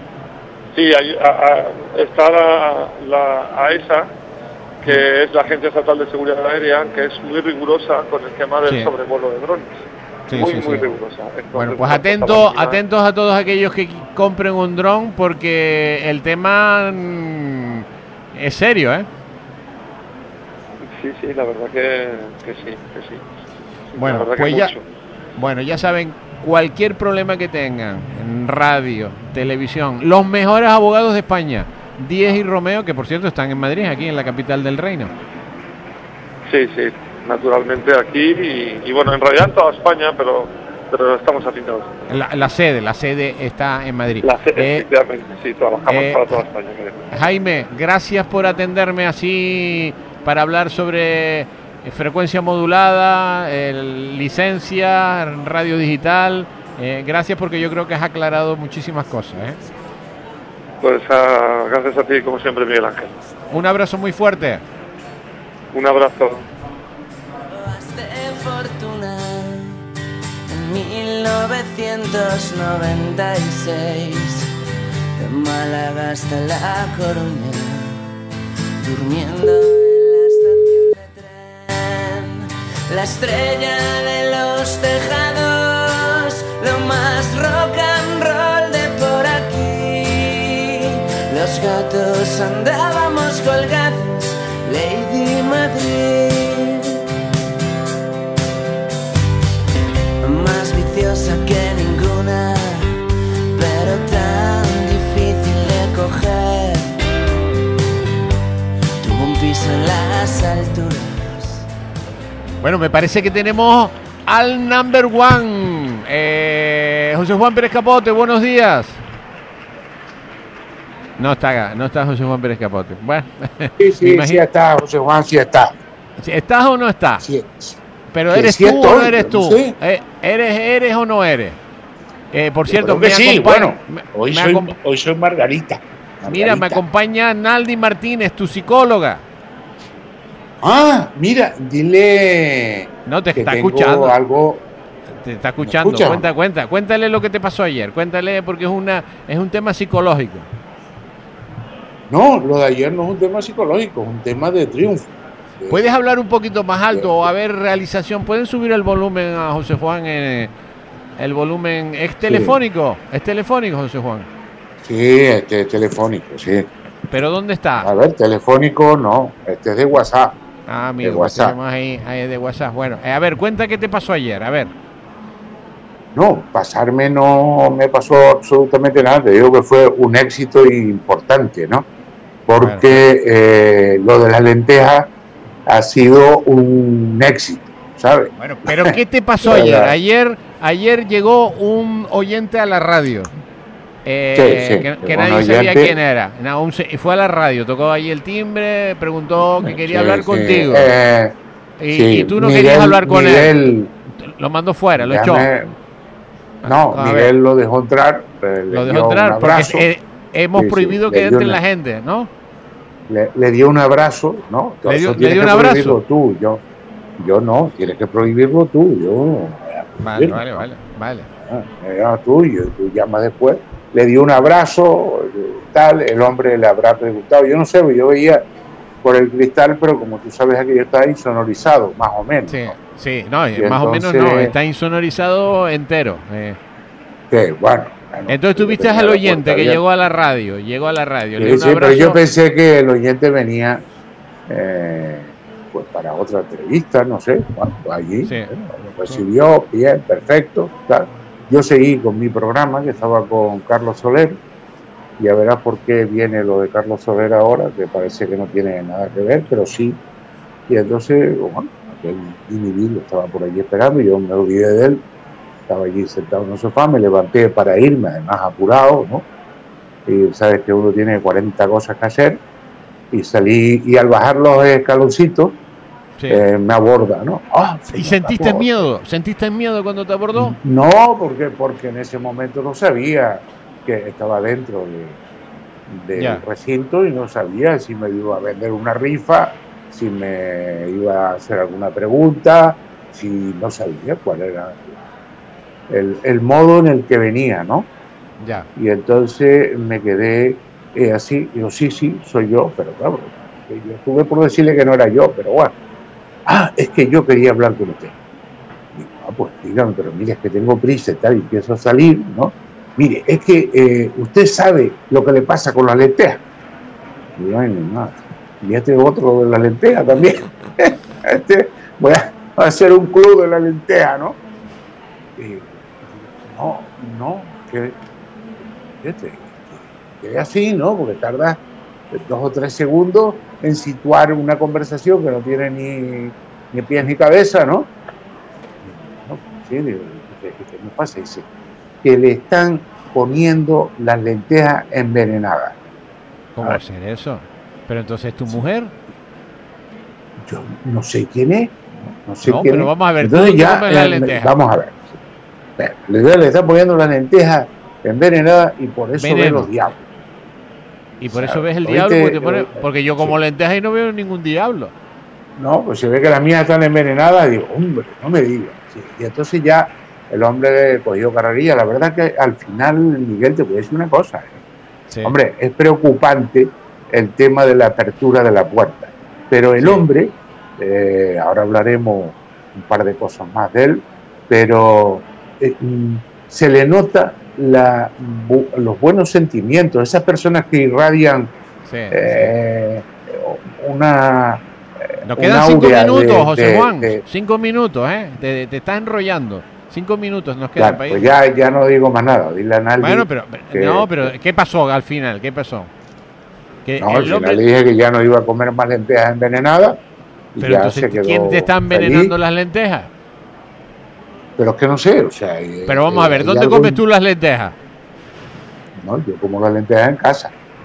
Sí, hay- a- a- está la, la AESA, que es la Agencia Estatal de Seguridad Aérea, que es muy rigurosa con el tema del Sí. sobrevuelo de drones. Sí, muy, sí, muy rigurosa. Entonces, Bueno, pues cosa atentos, a todos aquellos que compren un dron porque el tema mm, es serio, ¿eh? Sí, sí, la verdad que, que sí, que sí. Bueno, pues ya, mucho. bueno, ya saben, cualquier problema que tengan en radio, televisión, los mejores abogados de España, Díez y Romeo, que por cierto están en Madrid, aquí en la capital del reino. Sí, sí, naturalmente aquí y, y bueno, en realidad en toda España, pero, pero estamos afinados. La, la sede, la sede está en Madrid. La sede, Eh, efectivamente, sí, trabajamos eh, para toda España. Jaime, gracias por atenderme así para hablar sobre frecuencia modulada, el- licencia, radio digital. Eh, gracias porque yo creo que has aclarado muchísimas cosas. ¿eh? Pues ah, gracias a ti, como siempre, Miguel Ángel. Un abrazo muy fuerte. Un abrazo. fortuna en 1996 de Málaga hasta La Coruña durmiendo la estrella de los tejados lo más rock and roll de por aquí. Los gatos andábamos colgados Bueno, me parece que tenemos al number one. Eh, José Juan Pérez Capote, buenos días. No está, no está José Juan Pérez Capote. Bueno, Sí, sí, sí está, José Juan, sí está. ¿estás o no estás? Sí, Pero eres sí tú o no eres tú. Eh, ¿Eres, eres o no eres? Eh, por cierto, me sí, bueno, hoy me soy, hoy soy Margarita. Mira, me Margarita. acompaña Naldi Martínez, tu psicóloga. Ah, mira, dile No te que está tengo escuchando. algo. Te está escuchando. escucha? Cuenta, cuenta, cuéntale lo que te pasó ayer. Cuéntale porque es una es un tema psicológico. No, lo de ayer no es un tema psicológico, es un tema de triunfo. De- ¿Puedes hablar un poquito más alto o a ver realización? ¿Pueden subir el volumen a José Juan? eh, el volumen es telefónico, es telefónico, José Juan. Sí, este es telefónico, sí. Pero ¿dónde A está? ver, telefónico no, este es de WhatsApp. Ah, amigo, de WhatsApp. tenemos ahí, ahí de WhatsApp. Bueno, eh, a ver, cuenta qué te pasó ayer. A ver. No, pasarme no me pasó absolutamente nada. Te digo que fue un éxito importante, ¿no? Porque eh, lo de las lentejas ha sido un éxito, ¿sabes? Bueno, pero ¿qué te pasó ayer? Ayer, ayer llegó un oyente a la radio. Eh, Sí, sí, que, nadie sabía quién era. Un se- y fue a la radio, tocó ahí el timbre, preguntó que quería Sí, hablar contigo. eh, y, y tú no Miguel- querías hablar con él. Lo mandó fuera, lo echó. No, A ver. Miguel lo dejó entrar. eh, le Lo dejó entrar porque eh, hemos prohibido que entre una- la gente, ¿no? le, le dio un abrazo, ¿no? Le dio- le un abrazo. tú, yo, yo no, tienes que prohibirlo tú, yo. Vale, vale, vale, vale. Ah, era tuyo, tú llamas después. Le dio un abrazo, tal, el hombre le habrá preguntado. Yo no sé, yo veía por el cristal, pero como tú sabes, aquello está insonorizado, más o menos. Sí, ¿no? sí, no, Y más o menos no, está insonorizado entero. eh. Que, bueno, Entonces tuviste al oyente que llegó a la radio, llegó a la radio. Sí, sí, pero yo pensé que el oyente venía eh, pues para otra entrevista, no sé, cuando allí. Sí. Lo recibió, bien, perfecto. tal. Yo seguí con mi programa, que estaba con Carlos Soler, y a verás por qué viene lo de Carlos Soler ahora, que parece que no tiene nada que ver, pero sí. Y entonces, bueno, aquel individuo estaba por allí esperando, y yo me olvidé de él, estaba allí sentado en el sofá, me levanté para irme, además apurado, ¿no? Y sabes que uno tiene 40 cosas que hacer, y salí, y al bajar los escaloncitos, Sí. eh, me aborda, ¿no? Ah, ¿Y sentiste miedo? ¿Sentiste miedo cuando te abordó? No, porque, porque en ese momento no sabía que estaba dentro de- del recinto y no sabía si me iba a vender una rifa, si me iba a hacer alguna pregunta, si no sabía cuál era el, el modo en el que venía, ¿no? Ya. Y entonces me quedé eh, así, digo, sí, sí, soy yo, pero claro, yo estuve por decirle que no era yo, pero bueno. Ah, es que yo quería hablar con usted. Digo, ah, pues dígame, pero mire, es que tengo prisa y tal, y empiezo a salir, ¿no? Mire, es que eh, usted sabe lo que le pasa con la lenteja. Digo, ay, mi madre. Y este otro de la lenteja también. este, voy a hacer un club de la lenteja, ¿no? Y, no, no, que fíjate, que así, ¿no? Porque tarda dos o tres segundos en situar una conversación que no tiene ni, ni pies ni cabeza, ¿no? No, sí, digo, ¿qué, qué me pasa? Dice, que le están poniendo las lentejas envenenadas. ¿Cómo Ah. hacer eso? Pero entonces tu mujer. Yo no sé quién es, no sé No, quién pero es. vamos a ver, Entonces ya, la eh, lenteja. vamos a ver. Le, le están poniendo las lentejas envenenadas y por eso ve Veneno. los diablos. Y por O sea, eso ves el oíste, diablo. Porque, te pone- porque yo como sí. lenteja y no veo ningún diablo. No, pues se ve que las mías están envenenadas, digo, hombre, no me digas. Sí, Y entonces ya el hombre cogió carrerilla. La verdad que al final, Miguel, te voy a decir una cosa. ¿eh? Sí. Hombre, es preocupante el tema de la apertura de la puerta. Pero el hombre, eh, ahora hablaremos un par de cosas más de él, pero eh, mm, se le nota la bu- los buenos sentimientos, esas personas que irradian Sí, eh, una... sí. Nos quedan cinco minutos, de- José de- Juan. de- Cinco minutos, ¿eh? Te, te estás enrollando. Cinco minutos nos quedan Claro, para pues ir. ya, ya no digo más nada, dile a Naldi Bueno, pero, que- no, pero ¿qué pasó al final? ¿Qué pasó? Que No, el hombre- le dije que ya no iba a comer más lentejas envenenadas. Y pero ya entonces, se quedó ¿quién te está envenenando las lentejas? Pero es que no sé, o sea. eh, Pero vamos eh, a ver, hay ¿dónde comes tú las lentejas? No, yo como las lentejas en casa.